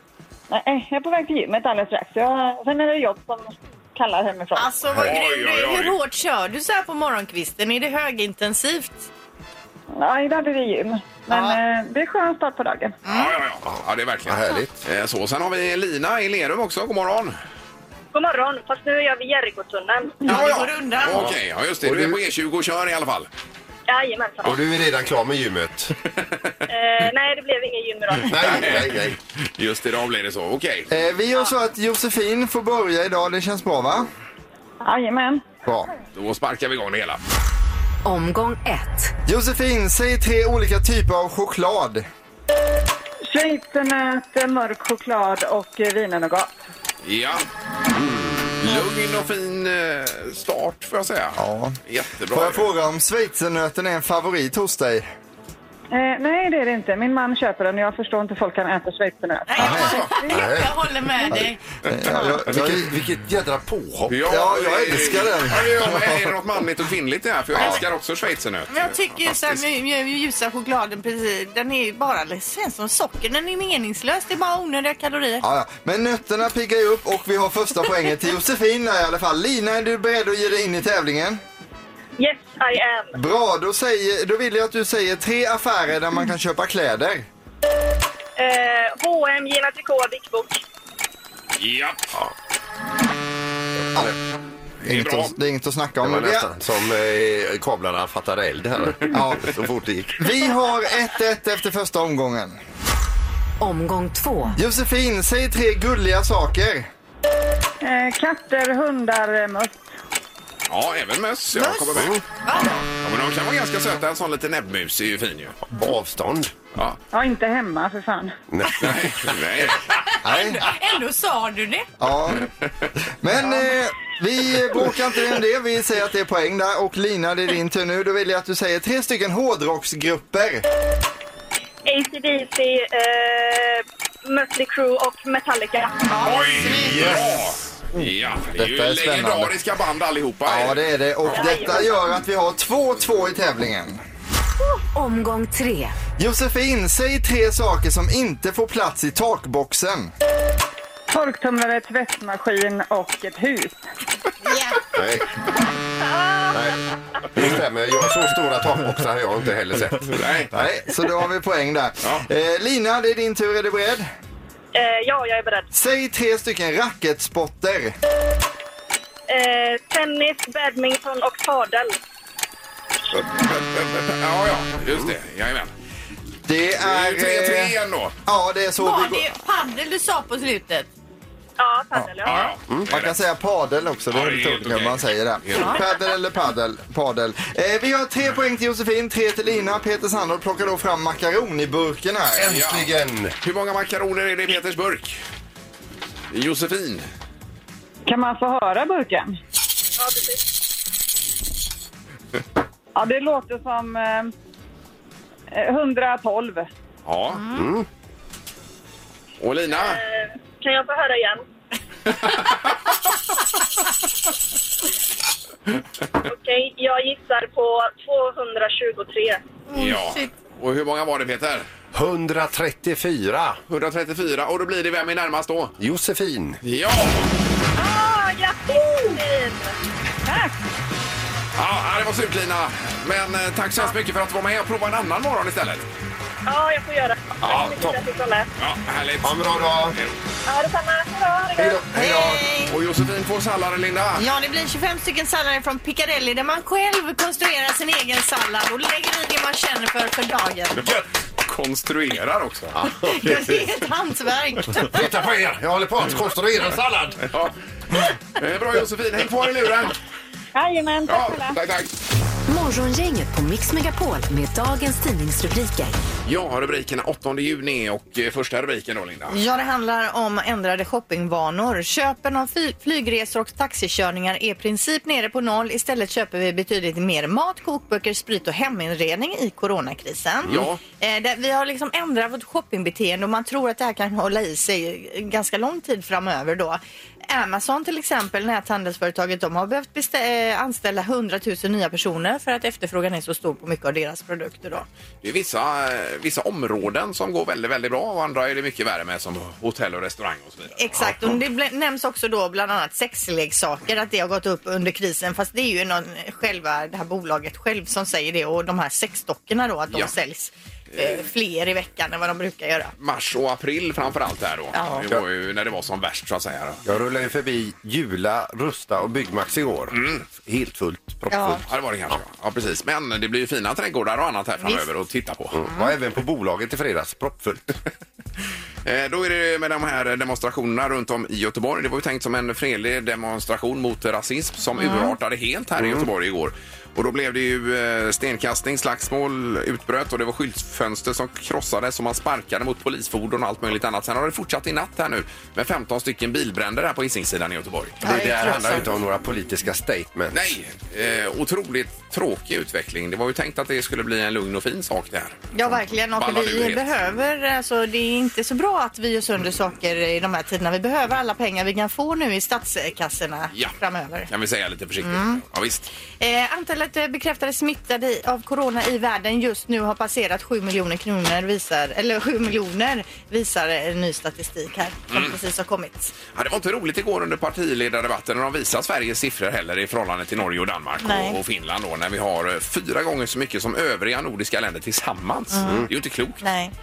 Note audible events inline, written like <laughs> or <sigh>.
Nej, eh, jag är på väg till gymmet alldeles strax. Jag, sen är det jobb som kallar hemifrån. Ah. Alltså <laughs> vad Oj, grym du oj, oj. är. Hur hårt kör du så här på morgonkvisten? Är det högintensivt? Ja, idag blir det gym. Men Ja. Ah. eh, det är skön start på dagen. Ja, ja, ja. ja, det är verkligen Vad härligt. Eh, Så, sen har vi Lina i Lerum också. God morgon! God morgon, fast nu är jag vid Jerikotunneln. Ja, det går undan. Okej, ja, just det. Och Du är du- på E20 och kör i alla fall. Jajamensan. Och du är redan klar med gymmet? Eh, nej, det blev ingen gym idag. <laughs> Nej, nej, nej. <laughs> Just idag blir det så. Okej. Eh, vi gör så att Josefin får börja idag, det känns bra va? Ah. Jajamän. Bra. Då sparkar vi igång det hela. Omgång ett. Josefin, säg tre olika typer av choklad. Schweizernöt, eh, mörk choklad och eh, vinenogat. Ja. Mm. Lugn och fin eh, start, får jag säga. Ja. Jättebra. Får jag fråga om schweizernöten är en favorit hos dig? Eh, nej, det är det inte. Min man köper den och jag förstår inte hur folk kan äta schweizernöt. Nej, jag, jag håller med dig. Eh, Ja, jag, jag, Vilket, vilket jädra påhopp! Ja, jag älskar den. Ja, ja, men är det något manligt och kvinnligt i det här? För jag älskar också schweizernöt. Men jag tycker ju så här, Fantastiskt. mj- mj- ljusa chokladen precis, den är ju bara, det känns som socker, den är meningslös, det är bara onödiga kalorier. Ja, ja. Men nötterna piggar ju upp och vi har första poängen till Josefin här i alla fall. Lina, är du beredd att ge dig in i tävlingen? Yes, I am. Bra, då, säger, då vill jag att du säger tre affärer där man kan köpa kläder. Eh, H&M, Gina Tricot, Dick Book. Ja. Det är inget, bra. att, det är inget att snacka Det om. var Vi- nästan som eh, kablarna fattade eld här. Ja. Så fort det gick. Vi har 1-1 efter första omgången. Omgång två. Josefin, säg tre gulliga saker. Eh, katter, hundar, eh, möss. ja, även möss. Jag kommer med. Ja, men de kan vara ganska söta. En sån liten näbbmus är ju fin ju. På avstånd. Ja. Ja, inte hemma för fan. Nej, <laughs> nej. Nej. Ändå sa du det. Ja. Men eh, vi bråkar inte om det. Vi säger att det är poäng där. Och Lina, det är din tur nu. Då vill jag att du säger tre stycken hårdrocksgrupper. ACDC, eh, Mötley Crüe och Metallica. Oj! Bra! Ja, det är ju Detta är spännande. legendariska band allihopa. Ja, det är det. Och detta gör att vi har 2-2 i tävlingen. Omgång tre. Josefin, säg tre saker som inte får plats i takboxen. Torktumlare, tvättmaskin och ett hus. <laughs> Nej. Nej. Det stämmer. Jag, så stora takboxar har jag inte heller sett. Nej. Nej, så då har vi poäng där. Ja. Eh, Lina, det är din tur. Är du beredd? Eh, ja, jag är beredd. Säg tre stycken racketspotter. Eh, tennis, badminton och padel. Ja, ja, just det. Jajamän. Det är... eh, 3-3 igen då. Ja, det är så Var vi går. det padel du sa på slutet? Ja, padel. Ja. Ja, ja. Det är Mm. Man kan rätt. säga padel också, det Ja, är det är lite helt olika hur okej. man säger det. Padel eller padel? padel. Eh, vi har tre poäng till Josefin, tre till Lina. Peter Sandholt plockar då fram makaroniburken här. Äntligen! Hur många makaroner är det i Peters burk? Josefin? Kan man få höra burken? ja, precis. Ja, det låter som eh, 112. Ja. Mm. Och Lina? Kan jag få <laughs> höra igen? Okej, jag gissar på 223. Ja. Och hur många var det Peter? 134. 134. Och då blir det vem är närmast då? Josefin. Ja! Ah, grattis! Josefin! Ja, det var surt Lina. Men eh, tack så hemskt mycket för att du var med och prova en annan morgon istället. Ja, jag får göra det. Ja, Tack så mycket för att jag fick vara med. Ja, härligt. Ha en bra dag. Ja, detsamma. Hej då! Hej då. Hej då. Och Josefin får sallad Linda. Ja, det blir 25 stycken sallader från Piccadilly där man själv konstruerar sin egen sallad och lägger i det man känner för för dagen. Konstruerar också. Det är ett hantverk. Titta på er! Jag håller på att konstruera en sallad. Ja. Eh, Bra Josefin, häng kvar i luren. Jajamän, tack Ja, för det. tack, tack. Morgongänget på Mix Megapol med dagens tidningsrubriker. Ja, rubrikerna 8 juni och eh, första rubriken då Linda. Ja, det handlar om ändrade shoppingvanor. Köpen av fly- flygresor och taxikörningar är i princip nere på noll. Istället köper vi betydligt mer mat, kokböcker, sprit och heminredning i coronakrisen. Ja. Eh, där vi har liksom ändrat vårt shoppingbeteende och man tror att det här kan hålla i sig ganska lång tid framöver då. Amazon till exempel, näthandelsföretaget, de har behövt bestä- eh, anställa 100 000 nya personer för att efterfrågan är så stor på mycket av deras produkter då. Det är vissa, eh, vissa områden som går väldigt, väldigt bra och andra är det mycket värre med som hotell och restaurang och så vidare. Exakt, och det bl- nämns också då bland annat sexleksaker att det har gått upp under krisen fast det är ju någon, själva det här bolaget själv som säger det och de här sexdockorna då att de Ja. säljs eh, fler i veckan än vad de brukar göra. Mars och april framför allt där då. Ja. Det var ju när det var som värst så att säga. Jag rullade ju förbi Jula, Rusta och Byggmax igår. Helt fullt, proppfullt. Mm. Ja, det var det kanske. Ja. ja, precis. Men det blir ju fina trädgårdar och annat här framöver att titta på. Var även på bolaget i fredags, proppfullt. Eh, Då är det med de här demonstrationerna runt om i Göteborg. Det var ju tänkt som en fredlig demonstration mot rasism som urartade helt här i Göteborg igår. Och då blev det ju eh, stenkastning, slagsmål utbröt och det var skyltfönster som krossades och man sparkade mot polisfordon och allt möjligt annat. Sen har det fortsatt i natt här nu med 15 stycken bilbränder här på Hisingssidan i Göteborg. Det där handlar ju inte om några politiska statements. Nej, eh, otroligt tråkig utveckling. Det var ju tänkt att det skulle bli en lugn och fin sak det här. Ja verkligen och ballar ur vi helt. behöver, alltså det är inte så bra att vi gör sönder saker i de här tiderna. Vi behöver alla pengar vi kan få nu i statskassorna Ja, framöver. Mm. kan vi säga lite försiktigt. Ja, visst. Eh, antalet eh, bekräftade smittade i- av corona i världen just nu har passerat 7 miljoner kronor visar, eller 7 miljoner visar eh, ny statistik här som Mm. precis har kommit. Ja, det var inte roligt igår under partiledardebatten när de visade Sveriges siffor heller i förhållande till Norge och Danmark Nej. och, och Finland då när vi har eh, fyra gånger så mycket som övriga nordiska länder tillsammans. Mm. Det är ju inte klokt. Nej.